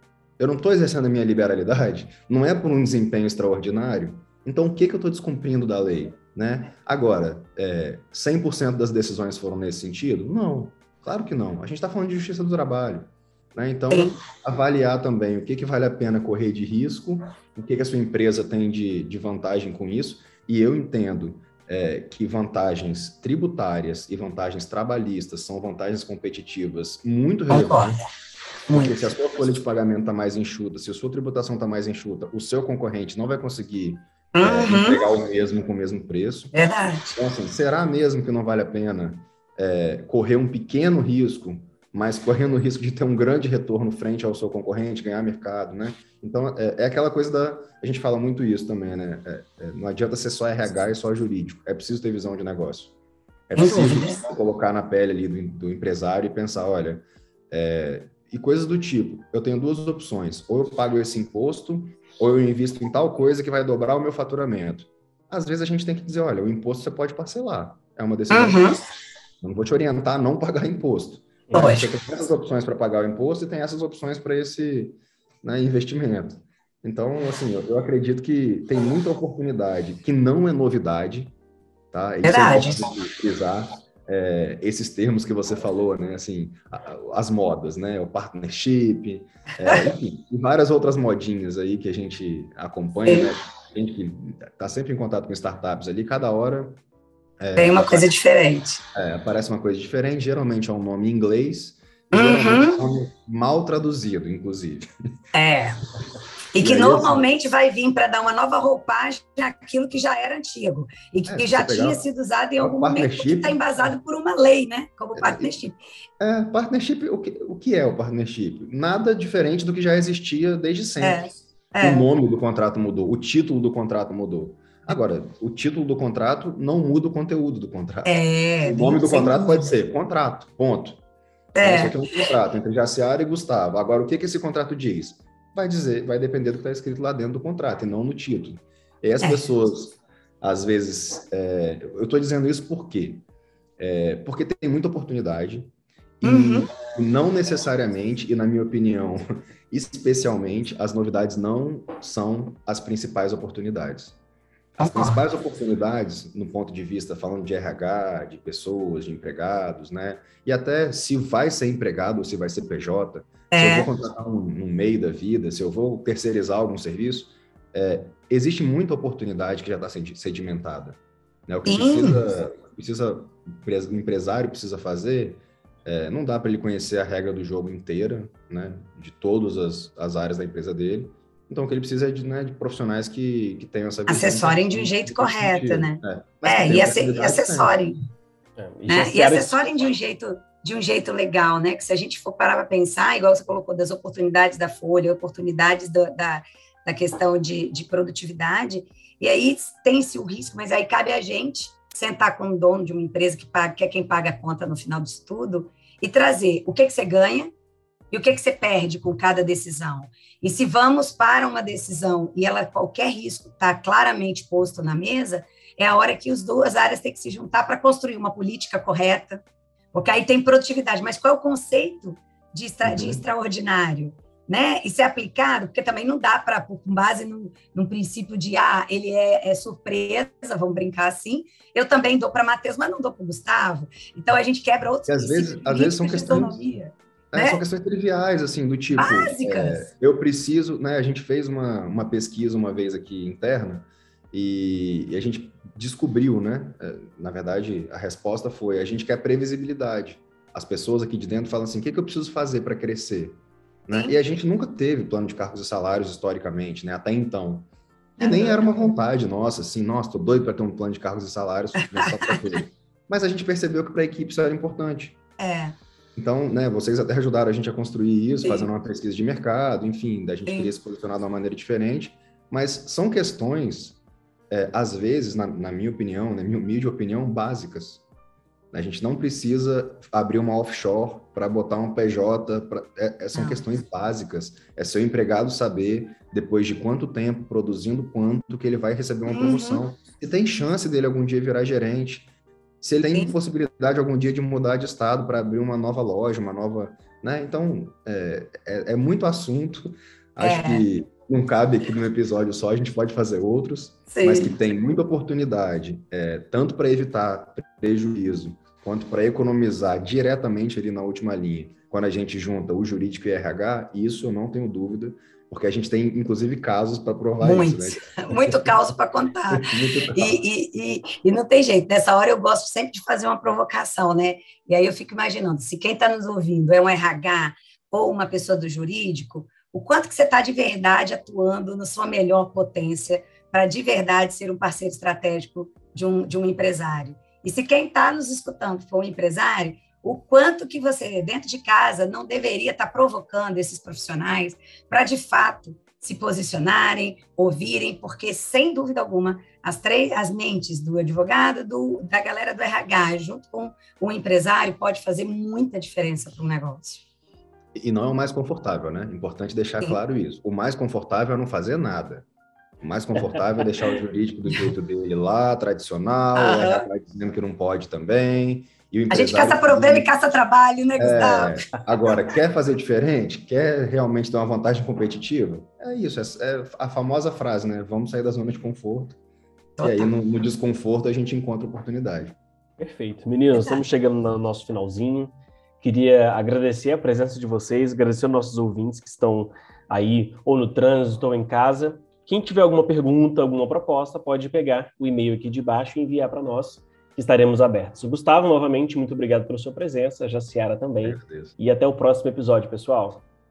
Eu não estou exercendo a minha liberalidade, não é por um desempenho extraordinário. Então, o que, que eu estou descumprindo da lei? Né? Agora, é, 100% das decisões foram nesse sentido? Não, claro que não. A gente está falando de justiça do trabalho. Né? Então, avaliar também o que, que vale a pena correr de risco, o que, que a sua empresa tem de, de vantagem com isso. E eu entendo é, que vantagens tributárias e vantagens trabalhistas são vantagens competitivas muito relevantes. Muito. Porque se a sua folha de pagamento está mais enxuta, se a sua tributação está mais enxuta, o seu concorrente não vai conseguir é, uhum. é, entregar o mesmo com o mesmo preço. Verdade. Então, assim, será mesmo que não vale a pena é, correr um pequeno risco mas correndo o risco de ter um grande retorno frente ao seu concorrente, ganhar mercado, né? Então, é, é aquela coisa da... A gente fala muito isso também, né? É, é, não adianta ser só RH e só jurídico. É preciso ter visão de negócio. É preciso colocar na pele ali do, do empresário e pensar, olha... É, e coisas do tipo, eu tenho duas opções. Ou eu pago esse imposto, ou eu invisto em tal coisa que vai dobrar o meu faturamento. Às vezes a gente tem que dizer, olha, o imposto você pode parcelar. É uma decisão. Uhum. Eu não vou te orientar a não pagar imposto você tem essas opções para pagar o imposto e tem essas opções para esse né, investimento. Então, assim, eu, eu, acredito que tem muita oportunidade que não é novidade, tá? Verdade. É, esses termos que você falou, né? Assim, as modas, né? O partnership, é, enfim, e várias outras modinhas aí que a gente acompanha, né? A gente que está sempre em contato com startups ali, cada hora é, Tem uma aparece, coisa diferente. É, aparece uma coisa diferente, geralmente é um nome em inglês, uhum. é um nome mal traduzido, inclusive. É. E que e normalmente vai vir para dar uma nova roupagem àquilo que já era antigo e que é, já tinha sido usado em algum momento que está embasado por uma lei, né? Como é, partnership. É, partnership, o que, o que é o partnership? Nada diferente do que já existia desde sempre. É, é. O nome do contrato mudou, o título do contrato mudou. Agora, o título do contrato não muda o conteúdo do contrato. É, o nome do contrato pode ser contrato, ponto. É. Isso aqui é um contrato entre Jaciara e Gustavo. Agora, o que, que esse contrato diz? Vai dizer, vai depender do que está escrito lá dentro do contrato e não no título. E as é. pessoas, às vezes, é, eu estou dizendo isso por quê? É, porque tem muita oportunidade e uhum. não necessariamente, e na minha opinião, especialmente, as novidades não são as principais oportunidades. As principais oportunidades, no ponto de vista, falando de RH, de pessoas, de empregados, né? E até se vai ser empregado ou se vai ser PJ, é. se eu vou contratar um, no meio da vida, se eu vou terceirizar algum serviço, é, existe muita oportunidade que já está sedimentada. Né? O que precisa, precisa, o empresário precisa fazer, é, não dá para ele conhecer a regra do jogo inteira, né? De todas as, as áreas da empresa dele, então, o que ele precisa é de, né, de profissionais que, que tenham essa visão. Acessorem de um jeito correto, né? É, é e, acessorem. É, e, né? e acessorem de um jeito de um jeito legal, né? Que se a gente for parar para pensar, igual você colocou, das oportunidades da folha, oportunidades do, da, da questão de, de produtividade, e aí tem-se o risco, mas aí cabe a gente sentar com o dono de uma empresa que, paga, que é quem paga a conta no final disso tudo, e trazer o que, que você ganha e o que, que você perde com cada decisão? E se vamos para uma decisão e ela qualquer risco está claramente posto na mesa, é a hora que as duas áreas têm que se juntar para construir uma política correta, porque aí tem produtividade. Mas qual é o conceito de, extra, uhum. de extraordinário? Né? Isso é aplicado, porque também não dá para, com base no, num princípio de, ah, ele é, é surpresa, vamos brincar assim, eu também dou para Matheus, mas não dou para Gustavo. Então, a gente quebra outros às vezes, às vezes são questões, autonomia. É, né? São questões triviais, assim, do tipo. É, eu preciso, né? A gente fez uma, uma pesquisa uma vez aqui interna e, e a gente descobriu, né? É, na verdade, a resposta foi: a gente quer previsibilidade. As pessoas aqui de dentro falam assim: o que, que eu preciso fazer para crescer? Né? E a gente nunca teve plano de cargos e salários historicamente, né? Até então. E nem era uma vontade nossa, assim, nossa, tô doido para ter um plano de cargos e salários, Mas a gente percebeu que para a equipe isso era importante. É. Então, né, vocês até ajudaram a gente a construir isso, Sim. fazendo uma pesquisa de mercado, enfim, da gente Sim. queria se posicionar de uma maneira diferente, mas são questões, é, às vezes, na, na, minha opinião, na minha humilde opinião, básicas. A gente não precisa abrir uma offshore para botar um PJ, pra, é, é, são não. questões básicas. É seu empregado saber, depois de quanto tempo, produzindo quanto, que ele vai receber uma uhum. promoção. Uhum. E tem chance dele algum dia virar gerente se ele tem possibilidade algum dia de mudar de estado para abrir uma nova loja, uma nova, né? Então é, é, é muito assunto. Acho é. que não cabe aqui num episódio só, a gente pode fazer outros, Sim. mas que tem muita oportunidade, é, tanto para evitar prejuízo quanto para economizar diretamente ali na última linha. Quando a gente junta o jurídico e o RH, isso eu não tenho dúvida, porque a gente tem, inclusive, casos para provar Muito. isso. Né? Muito caos para contar. e, e, e, e, não tem jeito, nessa hora eu gosto sempre de fazer uma provocação, né? E aí eu fico imaginando, se quem está nos ouvindo é um RH ou uma pessoa do jurídico, o quanto que você está de verdade atuando na sua melhor potência para de verdade ser um parceiro estratégico de um, de um empresário. E se quem está nos escutando for um empresário, o quanto que você, dentro de casa, não deveria estar tá provocando esses profissionais para, de fato, se posicionarem, ouvirem, porque, sem dúvida alguma, as, três, as mentes do advogado, do, da galera do RH, junto com o empresário, pode fazer muita diferença para um negócio. E não é o mais confortável, né? Importante deixar Sim. claro isso. O mais confortável é não fazer nada. O mais confortável é deixar o jurídico do jeito dele lá, tradicional, uhum. dizendo que não pode também. A gente caça problema e caça trabalho, né, Gustavo? É, agora, quer fazer diferente? Quer realmente ter uma vantagem competitiva? É isso, é, é a famosa frase, né? Vamos sair da zona de conforto. Total. E aí, no, no, desconforto, a gente encontra oportunidade. Perfeito. Meninos, estamos chegando no nosso finalzinho. Queria agradecer a presença de vocês, agradecer aos nossos ouvintes que estão aí ou no trânsito ou em casa. Quem tiver alguma pergunta, alguma proposta, pode pegar o e-mail aqui de baixo e enviar para nós, estaremos abertos. Gustavo, novamente, muito obrigado pela sua presença, a Jaciara também. E até o próximo episódio, pessoal.